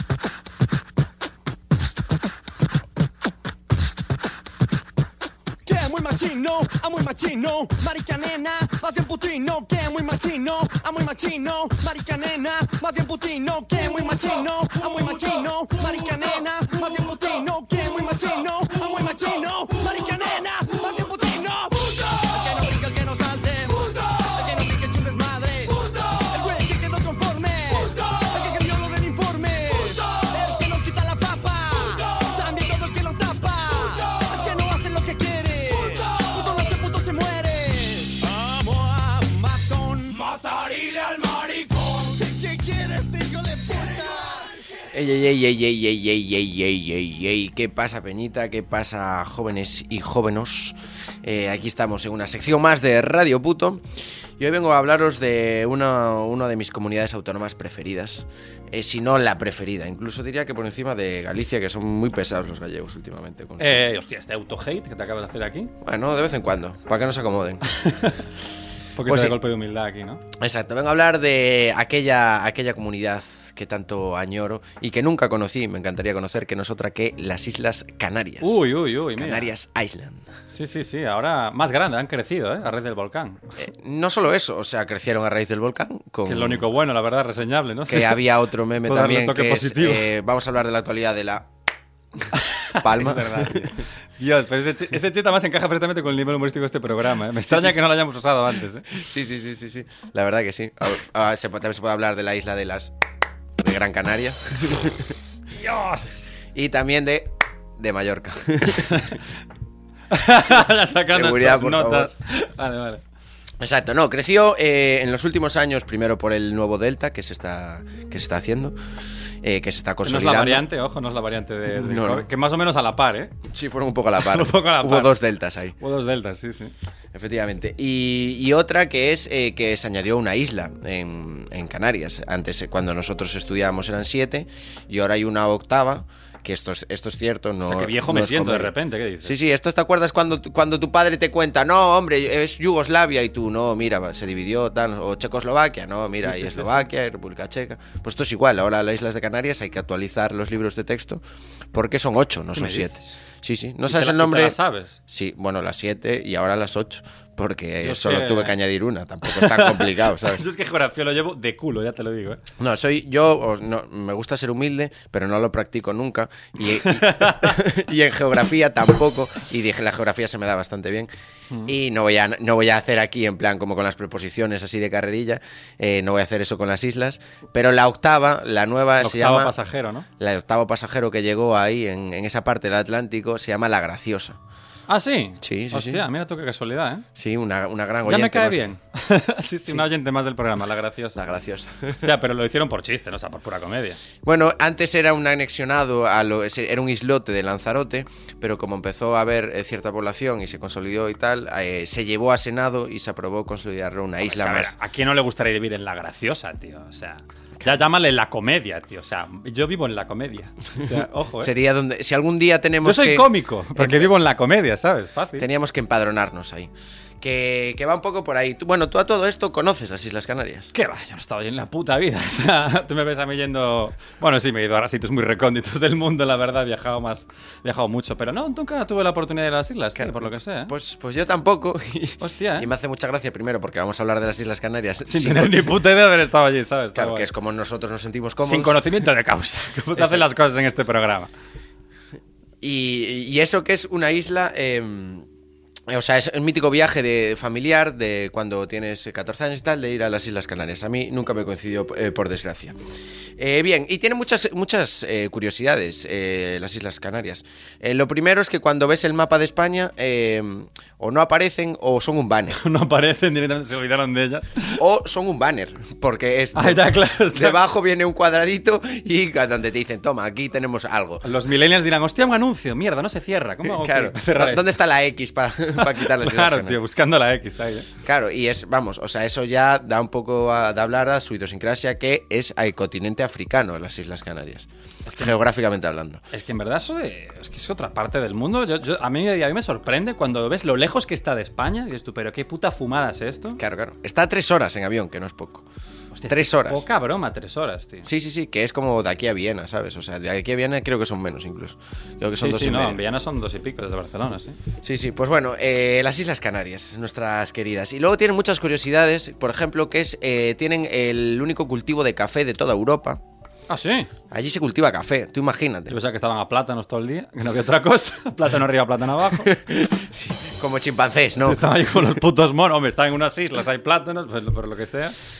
Que muy machino, ah muy machino, marica nena, más bien putino, que muy machino, ah muy machino, marica nena, más bien putino, que muy machino, ah muy machino, marica nena, más bien putino, que muy machino, ah muy machino, marica nena, más bien putino, puto. El que no pica, el que no salte, puto. El que no pique es un desmadre, puto. El güey que quedó conforme, puto. El que cambió lo del informe, puto. El que nos quita la papa, puto. También todo el que nos tapa, puto. El que no hace lo que quiere, puto. Puto no hace, puto se muere. Vamos a matón, matarile al maricón. ¿Qué quieres, hijo de puta? Ey, ey, ey, ey, ey, ey, ey, ey, ey, ey, ey. ¿Qué pasa, Peñita? ¿Qué pasa, jóvenes y jóvenes? Eh, aquí estamos en una sección más de Radio Puto. Y hoy vengo a hablaros de una, una de mis comunidades autónomas preferidas. Eh, si no la preferida. Incluso diría que por encima de Galicia, que son muy pesados los gallegos últimamente. con su- Eh, hostia, este auto-hate que te acabas de hacer aquí. Un Bueno, de vez en cuando, para que no se acomoden. poquito Pues de sí. golpe de humildad aquí, ¿no? Exacto, vengo a hablar de aquella, aquella comunidad que tanto añoro y que nunca conocí, me encantaría conocer, que no es otra que las Islas Canarias. Uy, uy, uy, mira. Canarias Island. Sí, sí, sí, ahora más grande, han crecido, ¿eh? A raíz del volcán. Eh, no solo eso, o sea, crecieron a raíz del volcán. Con... Que es lo único bueno, la verdad, reseñable, ¿no? Oh. que había otro meme Todo darle también un toque que es, positivo. eh, vamos a hablar de la actualidad de la Sí, palma es verdad, tío. Dios, pero ese, chi- ese chiste más encaja perfectamente con el nivel humorístico de este programa. ¿eh? Me extraña que no lo hayamos usado antes. ¿eh? sí sí sí sí sí la verdad que sí Ah, ah, se puede- también se puede hablar de la isla de las de Gran Canaria ¡Dios! y también de de Mallorca Ya sacando Seguridad, estas por favor. notas. Vale, vale. Exacto, no, creció eh, en los últimos años, primero por el nuevo Delta que se está, que se está haciendo, eh, que se está Que No es consolidando. la variante, ojo, no es la variante de, del No, no. COVID, que más o menos a la par, ¿eh? Sí, fueron un poco a la par. Un poco a la Hubo par. dos Deltas ahí, O dos deltas, sí, sí. efectivamente. Y, y otra que es eh, que se añadió una isla en, en Canarias. Antes, eh, cuando nosotros estudiábamos, eran siete y ahora hay una octava. Que esto es, esto es cierto, no. O sea, que viejo no me es siento de comedia. repente, ¿qué dices? Sí, sí, esto te acuerdas cuando, tu- cuando tu padre te cuenta, no, hombre, es Yugoslavia y tú, no, mira, va, se dividió tal, o Checoslovaquia, no, mira, Sí, sí, y sí, Eslovaquia, y República Checa. Pues esto es igual, ahora las Islas de Canarias hay que actualizar los libros de texto porque son ocho, no ¿Qué son me siete. dices? Sí, sí. No ¿Y sabes te la- y el te nombre. la sabes? Sí, bueno, las 7 y ahora las 8. Porque Yo es solo que- tuve que añadir una. Tampoco es tan complicado, ¿sabes? Yo es que geografía lo llevo de culo, ya te lo digo. ¿eh? No, soy yo, o no, me gusta ser humilde, pero no lo practico nunca. Y, y- y en geografía tampoco. Y dije, la geografía se me da bastante bien. Mm. Y no voy, a, no voy a hacer aquí, en plan, como con las preposiciones así de carrerilla, eh, no voy a hacer eso con las islas. Pero la octava, la nueva, El Ah, se octavo llama. pasajero, ¿no? La octavo pasajero que llegó ahí, en, en esa parte del Atlántico, se llama La Graciosa. Ah, sí. Sí, sí, Hostia, sí. mira tú qué casualidad, ¿eh? Sí, una, una gran Ya me oyente cae nuestra. bien. sí, sí, una oyente más del programa, la graciosa. La Graciosa. Hostia, pero lo hicieron por chiste, ¿no? O sea, por pura comedia. Bueno, antes era un anexionado, a lo, ese- era un islote de Lanzarote, pero como empezó a haber eh, cierta población y se consolidó y tal, eh, se llevó a Senado y se aprobó consolidarlo una O sea, isla a, ver, más. ¿a quién no le gustaría vivir en la graciosa, tío? O sea, ya llámale la comedia, tío. O sea, yo vivo en la comedia. O sea, ojo, ¿eh? Sería donde, si algún día tenemos Yo soy que- cómico, ¿eh? porque vivo en la comedia, ¿sabes? Fácil. Teníamos que empadronarnos ahí. Que, que va un poco por ahí. Tú- bueno, tú a todo esto conoces las Islas Canarias. ¿Qué va? Yo no he estado ahí en la puta vida. O sea, tú me ves a mí yendo. Bueno, sí, me he ido a sitios muy recónditos del mundo, la verdad. He viajado más. He viajado mucho, pero no, nunca tuve la oportunidad de ir a las islas, tío, por lo que sé. ¿eh? Pues, pues yo tampoco. Hostia, ¿eh? Y me hace mucha gracia primero porque vamos a hablar de las Islas Canarias. Sin Sí, tener ni puta idea de haber estado allí, ¿sabes? Está Claro, que guay. es como nosotros nos sentimos cómodos. Sin conocimiento de causa. ¿Cómo se hacen las cosas en este programa? Y, y eso que es una isla. eh, o sea, es un mítico viaje de familiar de cuando tienes 14 años y tal, de ir a las Islas Canarias. A mí nunca me coincidió, eh, por desgracia. Eh, bien, y tiene muchas, muchas eh, curiosidades eh, las Islas Canarias. Eh, lo primero es que cuando ves el mapa de España, eh, o no aparecen o son un banner. No aparecen directamente, se olvidaron de ellas. O son un banner, porque es. Ah, ya, claro, está. Debajo viene un cuadradito y donde te dicen, toma, aquí tenemos algo. Los millennials dirán, hostia, un anuncio, mierda, no se cierra. ¿Cómo hago Claro. para cerrar ¿Dónde esto? está la X para quitar las Claro, Islas Canarias? tío, buscando la X ahí, ¿eh? Claro, y es, vamos, o sea, eso ya da un poco a, de hablar a su idiosincrasia, que es al continente africano, las Islas Canarias, geográficamente hablando. Es que en verdad eso eh, es que es otra parte del mundo. Yo- yo- a, mí, a mí me sorprende cuando ves lo lejos que está de España. Dices tú, pero qué puta fumada es esto. Claro, claro. Está a tres horas en avión, que no es poco. Hostia, es tres que horas. Poca broma, tres horas, tío. Sí, sí, sí, que es como de aquí a Viena, ¿sabes? O sea, de aquí a Viena creo que son menos incluso. Creo que son sí, dos sí, y no, media. en Villana son dos y pico desde Barcelona, sí. Sí, sí, pues bueno, eh, las Islas Canarias, nuestras queridas. Y luego tienen muchas curiosidades, por ejemplo, que es, eh, tienen el único cultivo de café de toda Europa. Ah, sí. Allí se cultiva café, tú imagínate. Yo pensaba que estaban a plátanos todo el día, que no que otra cosa. Plátano arriba, plátano abajo. Como chimpancés, ¿no? Estaban ahí con los putos monos. Hombre, están en unas islas, hay plátanos, pues, por lo que sea.